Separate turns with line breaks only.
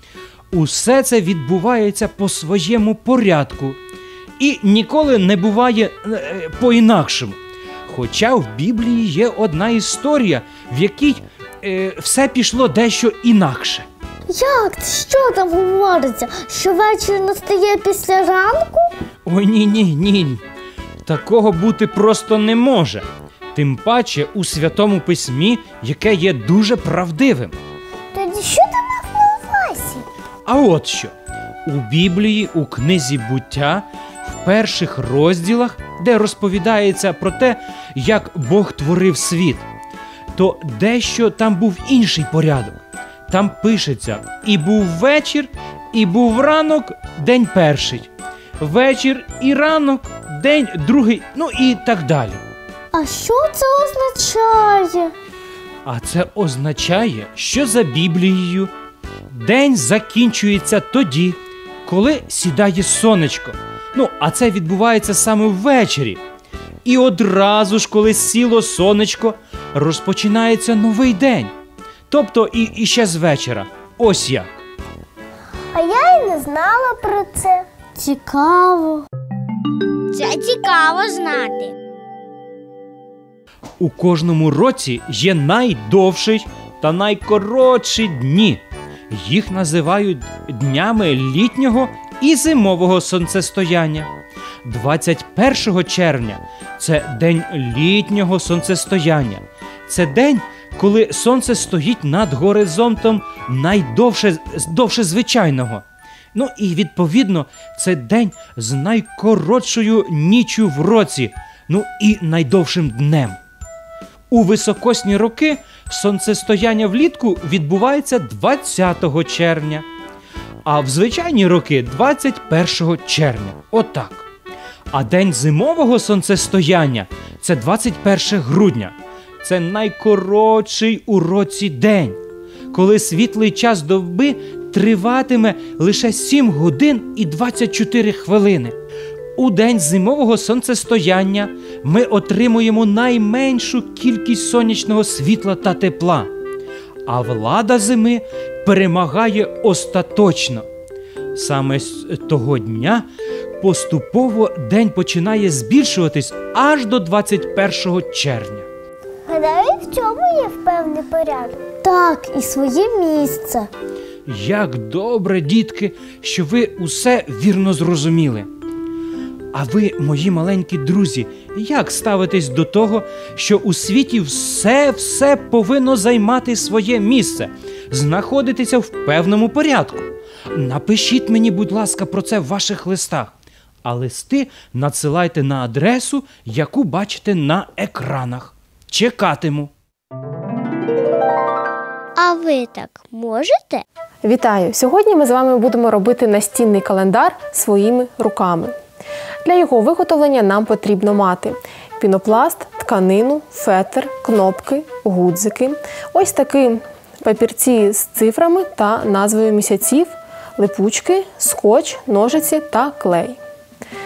Усе це відбувається по своєму порядку і ніколи не буває е, по-інакшому. Хоча в Біблії є одна історія, в якій е, все пішло дещо інакше.
Як? Що там говориться? Що вечір настає після ранку?
Ой, ні, ні, ні. Такого бути просто не може. Тим паче у святому письмі, яке є дуже правдивим.
Тоді що ти мав на увазі?
А от що у Біблії, у книзі буття, в перших розділах, де розповідається про те, як Бог творив світ, то дещо там був інший порядок. Там пишеться: і був вечір, і був ранок, день перший, вечір і ранок, день другий, ну і так далі.
А що це означає?
А це означає, що за Біблією день закінчується тоді, коли сідає сонечко. Ну, а це відбувається саме ввечері. І одразу ж, коли сіло сонечко, розпочинається новий день. Тобто і, і ще з вечора. Ось як.
А я й не знала про це.
Цікаво.
Це цікаво знати.
У кожному році є найдовший та найкоротші дні. Їх називають днями літнього і зимового сонцестояння. 21 червня це день літнього сонцестояння. Це день, коли сонце стоїть над горизонтом найдовше довше звичайного. Ну і відповідно це день з найкоротшою ніччю в році, ну і найдовшим днем. У високосні роки сонцестояння влітку відбувається 20 червня, а в звичайні роки 21 червня. Отак. А день зимового сонцестояння це 21 грудня. Це найкоротший у році день, коли світлий час доби триватиме лише 7 годин і 24 хвилини. У день зимового сонцестояння ми отримуємо найменшу кількість сонячного світла та тепла, а влада зими перемагає остаточно. Саме з того дня поступово день починає збільшуватись аж до 21 червня.
Гадаю, в цьому є певний порядок.
Так, і своє місце.
Як добре, дітки, що ви усе вірно зрозуміли. А ви, мої маленькі друзі, як ставитесь до того, що у світі все все повинно займати своє місце, знаходитися в певному порядку? Напишіть мені, будь ласка, про це в ваших листах. А листи надсилайте на адресу, яку бачите на екранах. Чекатиму.
А ви так можете?
Вітаю! Сьогодні ми з вами будемо робити настінний календар своїми руками. Для його виготовлення нам потрібно мати пінопласт, тканину, фетр, кнопки, гудзики, ось такі папірці з цифрами та назвою місяців, липучки, скотч, ножиці та клей.